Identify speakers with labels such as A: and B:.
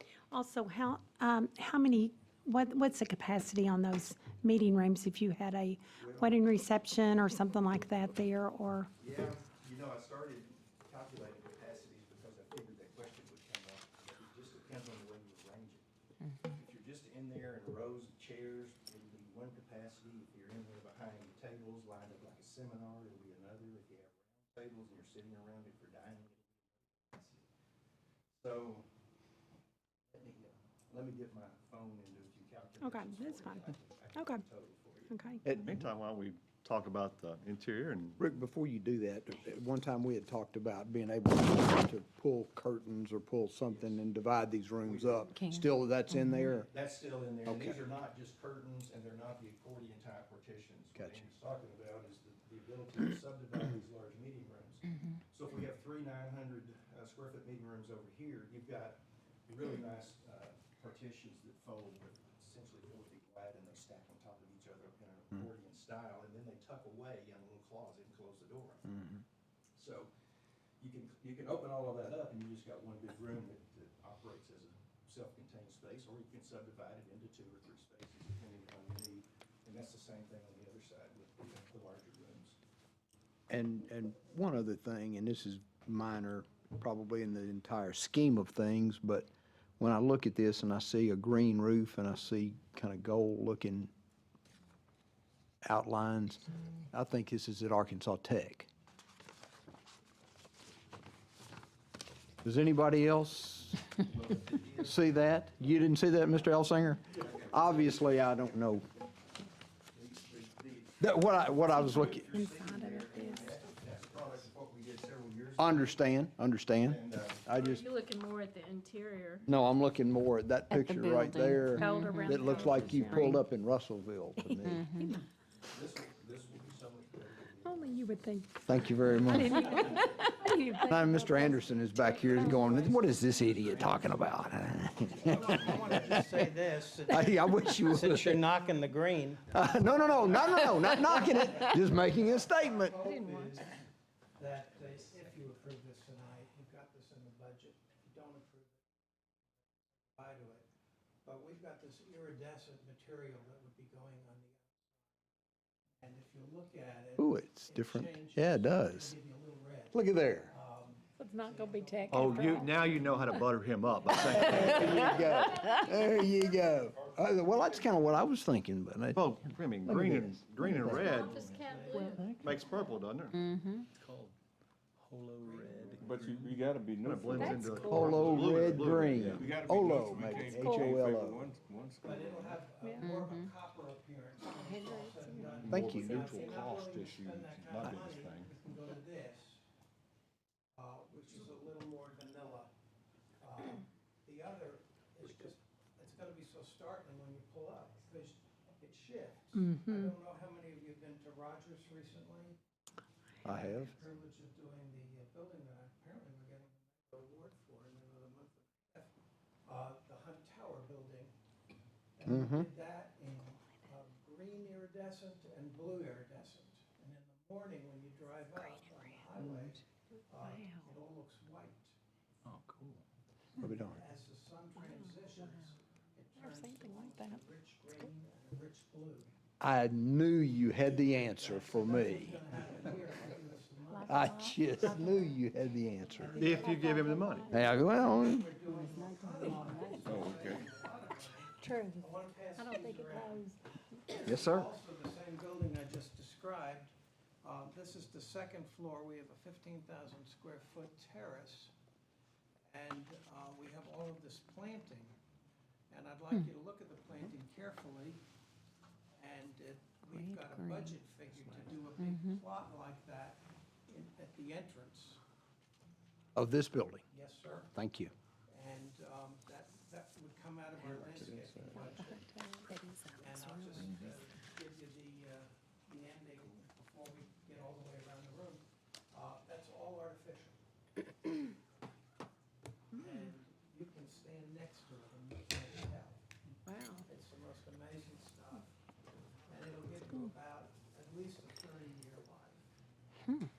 A: Also, how, um, how many, what, what's the capacity on those meeting rooms if you had a wedding reception or something like that there, or,
B: Yeah, you know, I started calculating capacities because I figured that question would come up. but It just depends on the way you arrange it.
A: Mm-hmm.
B: If you're just in there in rows of chairs, it'll be one capacity. If you're in there behind tables lined up like a seminar, it'll be another. If you have round tables and you're sitting around, if you're dining, it'll be another capacity. So, let me, uh, let me get my phone and do a few calculations.
A: Okay, that's
B: for
A: fine.
B: you. I can- I can
A: Okay.
B: total for you.
A: okay?
C: Meantime, why don't we talk about the interior and
D: Rick, before you do that, at one time we had talked about being able to pull curtains or pull something and divide these rooms up.
E: Can.
D: Still, that's in there?
B: That's still in there, and these
D: Okay.
B: are not just curtains, and they're not the accordion type partitions. What
D: Gotcha.
B: Andy's talking about is the, the ability to subdivide these large meeting rooms. So if we have three nine hundred, uh, square foot meeting rooms over here, you've got really nice, uh, partitions that fold with essentially four feet wide, and they stack on top of each other in an
D: Mm-hmm.
B: accordion style, and then they tuck away in a little closet and close the door.
D: Mm-hmm.
B: So you can, you can open all of that up and you just got one big room that, that operates as a self-contained space, or you can subdivide it into two or three spaces depending on your need. And that's the same thing on the other side with the, the larger rooms.
D: And, and one other thing, and this is minor, probably in the entire scheme of things, but when I look at this and I see a green roof and I see kind of gold-looking outlines, I think this is at Arkansas Tech. Does anybody else see that? You didn't see that, Mr. Elsinger? Obviously, I don't know. That, what I, what I was looking,
A: Inside of it is.
B: That's a product of what we did several years ago.
D: Understand, understand.
B: And, uh,
D: I
F: Are
D: just,
F: you looking more at the interior?
D: no, I'm looking more at that
E: the
D: picture right
E: building.
D: there.
F: Held around
D: Mm-hmm. That looks
F: the
D: like you
F: conference
D: pulled up in Russellville to me.
B: this, will- this will be so much better. than the-
A: Only you would think.
D: Thank you very much.
A: I didn't even think
D: Now, Mr. Anderson is back here going, what is this idiot talking about?
G: I want to just say this, since-
D: I I wish you
G: since you're
D: would.
G: knocking the green,
D: Uh, No, no, no, no, no, no, not knocking it, just making a statement.
G: hope is that they- if you approve this tonight, you've got this in the budget. If you don't approve it, buy to it. But we've got this iridescent material that would be going on the outside. And if you look at it.
D: Ooh, it's
G: it
D: different.
G: changes.
D: Yeah, it does.
G: Give you a little red.
D: Look at there.
F: It's not gonna be tech.
C: Oh, you, now you know how to butter him up by saying,
D: There you go. There you go. Uh, Well, that's kind of what I was thinking, but I-
C: well, I mean, Oh, green and, green and red makes purple, doesn't it?
H: But you, you gotta be
C: Kind
H: new
C: of
H: for
C: blends
H: it.
C: into. a
D: polo,
C: blue-
D: red,
C: blue, yeah.
H: You
D: green.
H: gotta be new
D: Olo,
H: so we
D: maybe,
H: can't
D: H
H: keep
D: O
H: favor
D: L O.
H: one- one school.
G: But it'll have a more of a copper appearance. when
F: Mm-hmm.
G: it's all said and done.
D: Thank you.
G: Now, if you're
C: Neutral cost
G: not willing to
C: issue
G: spend
C: is
G: that
C: not
G: kind of
C: a big
G: money,
C: thing.
G: we can go to this, uh, which is a little more vanilla. Uh, The other is just, it's gonna be so startling when you pull up, because it shifts. I don't know how many of you have been to Rogers recently?
D: I have.
G: Privilege of doing the uh, building that apparently we're getting an award for in another month. Uh, the Hunt Tower building. And we did that in uh, green iridescent and blue iridescent. And in the morning, when you drive up on the highway, uh, it all looks white.
D: Probably don't.
G: As the sun transitions, it turns to
A: something like
G: a
A: that.
G: rich green and a rich blue.
D: I knew you had the answer for me. I just knew you had the answer.
C: If you give him the money.
D: Yeah, well,
C: Oh,
E: True.
G: I want to pass
A: I don't think
G: these
A: it
G: around.
A: knows.
D: yes, sir.
G: Also, the same building I just described, uh, this is the second floor. We have a 15,000 square foot terrace. And uh, we have all of this planting. And I'd
D: Hmm.
G: like you to look at the planting carefully. And it- we've got a budget figure to do a big
D: Mm-hmm.
G: plot like that in- at the entrance.
D: Of this building.
G: Yes, sir.
D: Thank you.
G: And um, that, that would come out of our landscaping budget. And I'll just uh, give you the, uh, the ending before we get all the way around the room. Uh, That's all artificial. And you can stand next to it and you can't tell.
A: Wow.
G: It's the most amazing stuff. And it'll give you about at least a uh,